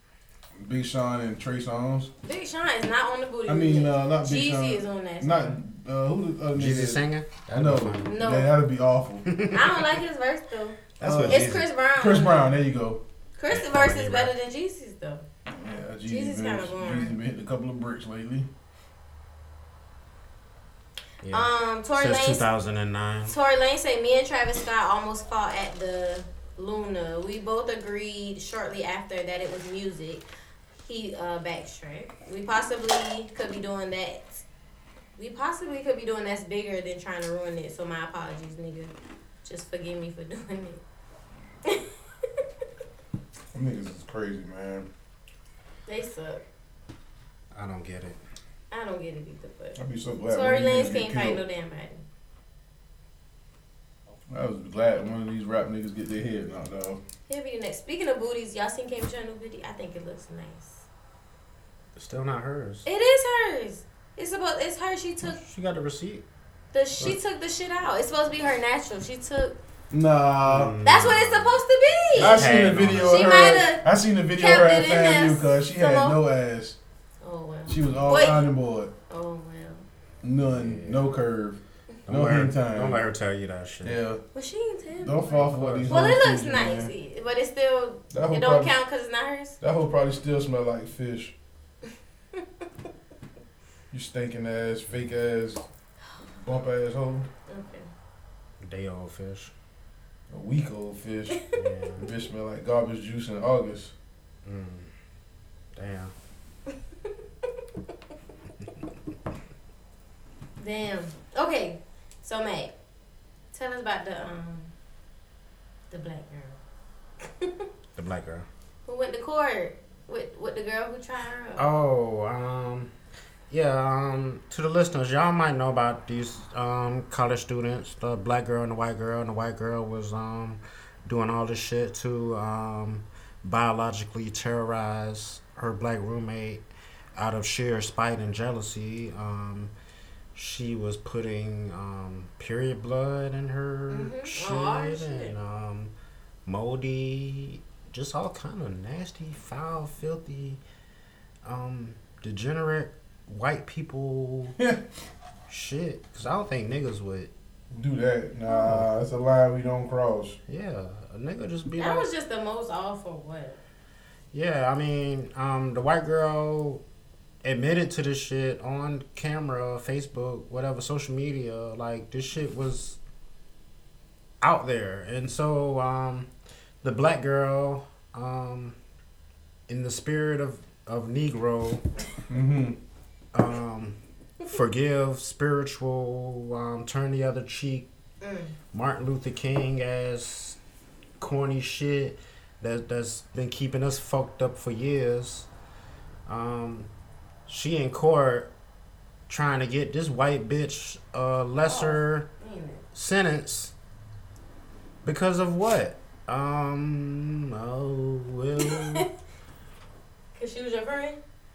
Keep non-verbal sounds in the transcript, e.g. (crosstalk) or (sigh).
Big Sean and Trey Songz. Big Sean is not on the booty. I mean, remix. uh, not Big Sean. Jeezy is on that. Not song. uh, who the other nigga? Jeezy is? singing? No. That's No. Yeah, that'd (laughs) be awful. Uh, I don't like his verse (laughs) though. what It's Jeezy- Chris Brown. Chris Brown, there you go. Chris' verse is better than Jeezy's though. Yeah, Jesus Jeezy kinda been, boring. Jeezy been hitting a couple of bricks lately. Yeah. Um, Tory Since Lane. 2009. Tory Lane said, "Me and Travis Scott almost fought at the Luna. We both agreed shortly after that it was music." He uh, backtracked. We possibly could be doing that. We possibly could be doing that's bigger than trying to ruin it. So my apologies, nigga. Just forgive me for (laughs) doing it. (laughs) Them niggas is crazy, man. They suck. I don't get it. I don't get it either. But I'd be so glad. Tory one of these Lanez niggas get can't fight killed. no damn body. I was glad one of these rap niggas get their head knocked off. He'll be the next. Speaking of booties, y'all seen Kim Jong new video? I think it looks nice. Still not hers. It is hers. It's about. It's her. She took She got the receipt. The she took the shit out. It's supposed to be her natural. She took. Mm. Nah. That's what it's supposed to be. I seen the Hey, video She of her. might've I seen the video of kept her it at in FAMU there because she had some no ass. oh well. She was all Wait. iron board. Oh well. None. No curve. Mm. Don't, No let her, hang time. don't let her tell you that shit. Yeah. Well, she ain't tell. Don't me. fall for what these Well, it hoes looks do, nice, man. but it's still That whole it don't probably, count because it's not hers. That whole probably still smell like (laughs) fish. you stinking ass, fake ass, bump ass hoe. Okay. Day old fish. A week (laughs) old fish. Yeah. Bitch smell like garbage juice in August. mm. Damn. Damn. Okay. So Matt, tell us about the um the black girl (laughs) The black girl. who went to court with with the girl who tried her. Up. Oh, um, yeah, um, to the listeners, y'all might know about these um, college students, the black girl and the white girl, and the white girl was um, doing all this shit to um, biologically terrorize her black roommate out of sheer spite and jealousy. Um, she was putting um, period blood in her Mhm. shit, Oh, all that shit. and um, moldy, just all kind of nasty, foul, filthy um degenerate white people shit. Cause I don't think niggas would. Do that. Nah, that's a line we don't cross. Yeah, a nigga just be That like, was just the most awful what. yeah. I mean, um, the white girl admitted to this shit on camera, Facebook, whatever, social media. Like this shit was out there, and so um, the black girl, um, in the spirit of of Negro. Mm-hmm. um, forgive, spiritual, um, turn the other cheek. Martin Luther King as corny shit that that's been keeping us fucked up for years. Um, she in court trying to get this white bitch a lesser Ain't it? sentence because of what? Um, oh well, Cause she was your friend.